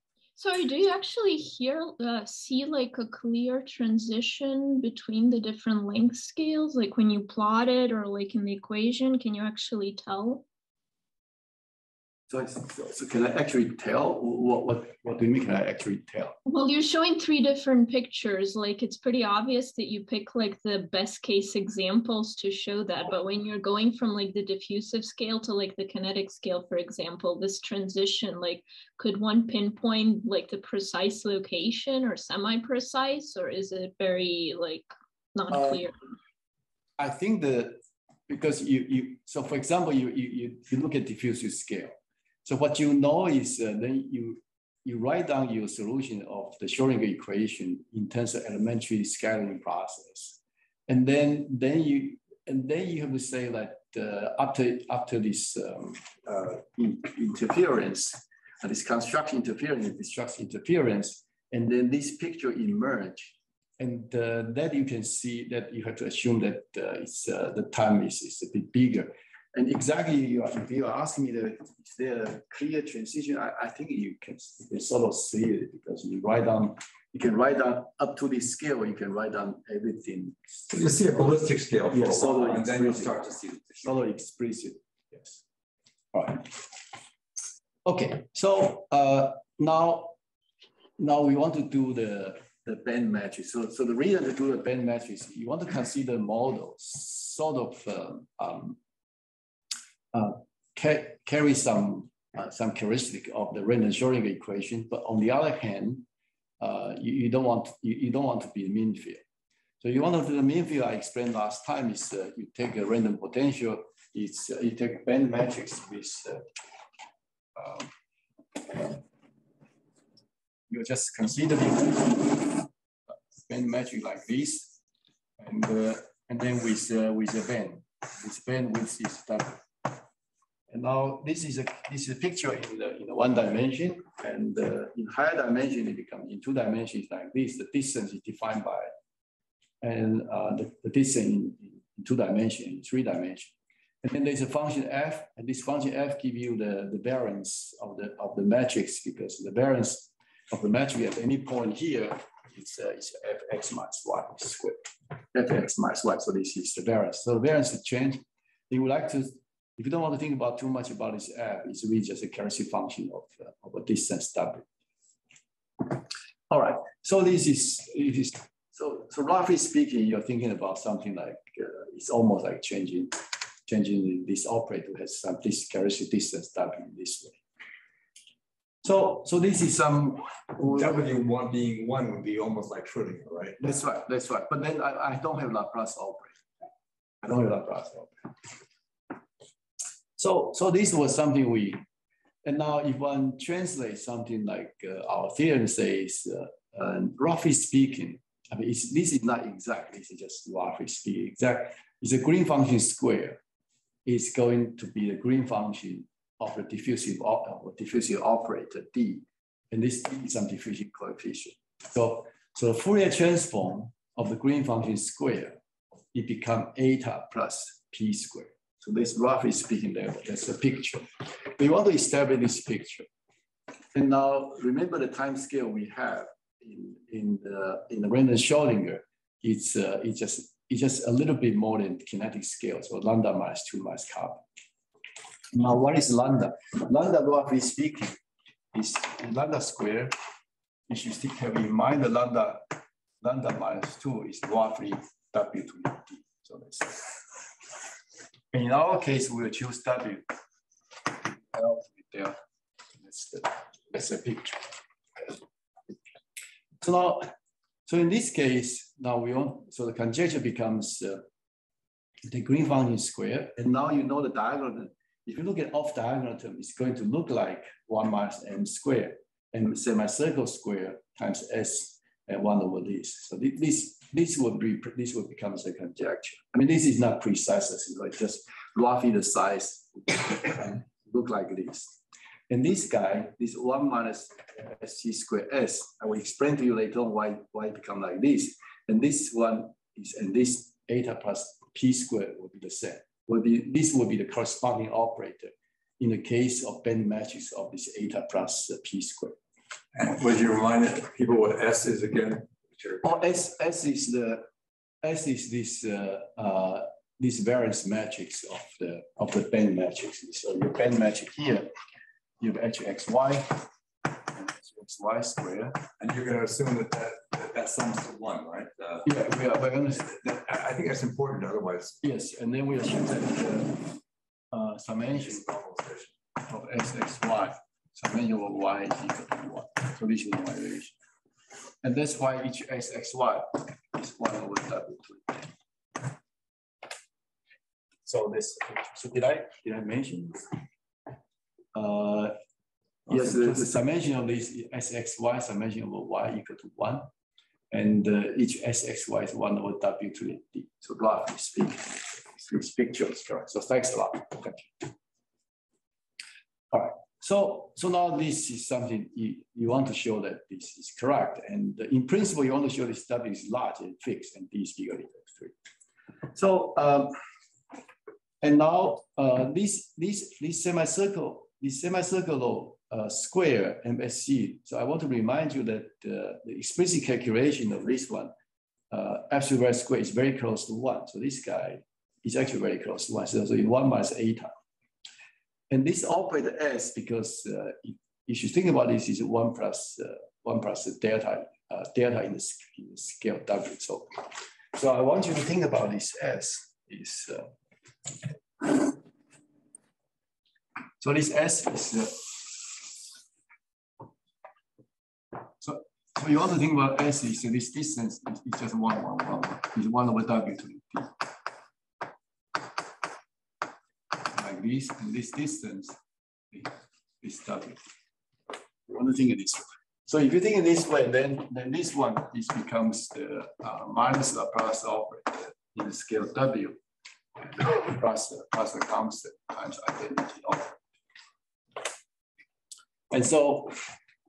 Sorry, do you actually hear uh, see like a clear transition between the different length scales? Like when you plot it or like in the equation, can you actually tell? So, so, so can I actually tell what, what, what do you mean? Can I actually tell? Well, you're showing three different pictures. Like it's pretty obvious that you pick like the best case examples to show that. But when you're going from like the diffusive scale to like the kinetic scale, for example, this transition, like could one pinpoint like the precise location or semi-precise, or is it very like not Uh, clear? I think that because you, you so for example, you, you, you, you look at diffusive scale. So what you know is uh, then you, you write down your solution of the Schrodinger equation in terms of elementary scattering process. And then, then you, and then you have to say that uh, after, after this um, uh, in- interference, uh, this construction interference, interference, and then this picture emerge. And uh, that you can see that you have to assume that uh, it's, the time is, is a bit bigger. And exactly, you are, if you are asking me, Is there a clear transition? I, I think you can, you sort of see it because you write down, you can write down up to this scale, you can write down everything. You see a ballistic scale Yeah, a so while, and then you'll start to see. the Sort of explicit, yes. All right. Okay, so uh, now, now we want to do the, the band matrix. So, so the reason to do the band matrix, you want to consider models sort of um, um, uh, ca- carry some uh, some characteristic of the random Schrodinger equation, but on the other hand, uh, you, you don't want you, you don't want to be mean field. So you want to do the mean field I explained last time is uh, you take a random potential, it's uh, you take a band matrix with uh, um, you just consider the band matrix like this, and uh, and then with uh, with a band, this band width is double. And now this is a this is a picture in the in the one dimension, and uh, in higher dimension it becomes in two dimensions like this. The distance is defined by, and uh, the, the distance in, in two dimension, in three dimension. And then there's a function f, and this function f give you the, the variance of the of the matrix because the variance of the matrix at any point here uh, is fx minus y squared, fx minus y. So this is the variance. So the variance is changed. You would like to if you don't want to think about too much about this f, it's really just a characteristic function of, uh, of a distance w. All right, so this is, it is so, so roughly speaking, you're thinking about something like, uh, it's almost like changing, changing this operator has some this characteristic distance w in this way. So, so this is some, W one being one would be almost like Schrodinger, right? that's right, that's right. But then I, I don't have Laplace operator. I don't have Laplace operator. So, so this was something we, and now if one translates something like uh, our theorem says, uh, uh, roughly speaking, I mean, this is not exact, this is just roughly speaking, exact, it's a green function square is going to be the green function of the diffusive, of diffusive operator D, and this D is some diffusion coefficient. So, so the Fourier transform of the green function square, it become eta plus p squared. This roughly speaking, there, that's the picture. We want to establish this picture. And now remember the time scale we have in, in the in the random Schrodinger, it's uh, it's just it's just a little bit more than kinetic scale. So lambda minus two minus kappa. Now what is lambda? Lambda roughly speaking is lambda square. You should still have in mind the lambda lambda minus two is roughly w to the d. So that's in our case, we'll choose W. there. That's the, that's the picture. So now, so in this case, now we want, so the conjecture becomes uh, the green function square. And now you know the diagonal. If you look at off diagonal term, it's going to look like one minus m square and semicircle square times s and one over this. So this this will be this will become a conjecture. I mean, this is not precise, as it's like just roughly the size um, look like this. And this guy, this one minus sc square s, I will explain to you later on why why it become like this. And this one is and this eta plus p squared will be the same. Will be this will be the corresponding operator in the case of band matrix of this eta plus uh, p squared. Would you remind people what S is again? Sure. Oh, S, S is the, S is this, uh, uh, this variance matrix of the, of the band matrix. So your band matrix here, you have hxy, and hxy square. And you're gonna assume that that, that, that sums to one, right? Uh, Yeah, we are, we're gonna, that- I, think that's important, otherwise. yes, and then we assume that the uh, summation of xxy, summation of y is equal to one. So this is the y relation. And that's why each xxy is one over w two. So this, so did I, did I mention? Uh, yes, the, the summation of this sxy, summation of y equal to one. And uh, each sxy is one over W to D. So roughly speaking, this picture is correct. So thanks a lot. Thank you. So, so now this is something you, you want to show that this is correct. And in principle, you want to show this W is large and fixed and D is bigger than three. So, um, and now uh, this, this, this semicircle, this semicircle uh, square MSC. So I want to remind you that uh, the explicit calculation of this one, uh, absolute square is very close to one. So this guy is actually very close to one. So, so in one minus eta. And this operator S, because uh, if you think about this, is one plus uh, one plus delta uh, delta in the, in the, scale W. So, so I want you to think about this S is. Uh, so this S is. Uh, so, so you to think about S is this distance is, just one one one one. Is one over W to the. This this distance is W. You want to think this way. So if you think this way, then, then this one this becomes the uh, minus plus operator in the scale W plus the, plus the constant times identity operator. And so,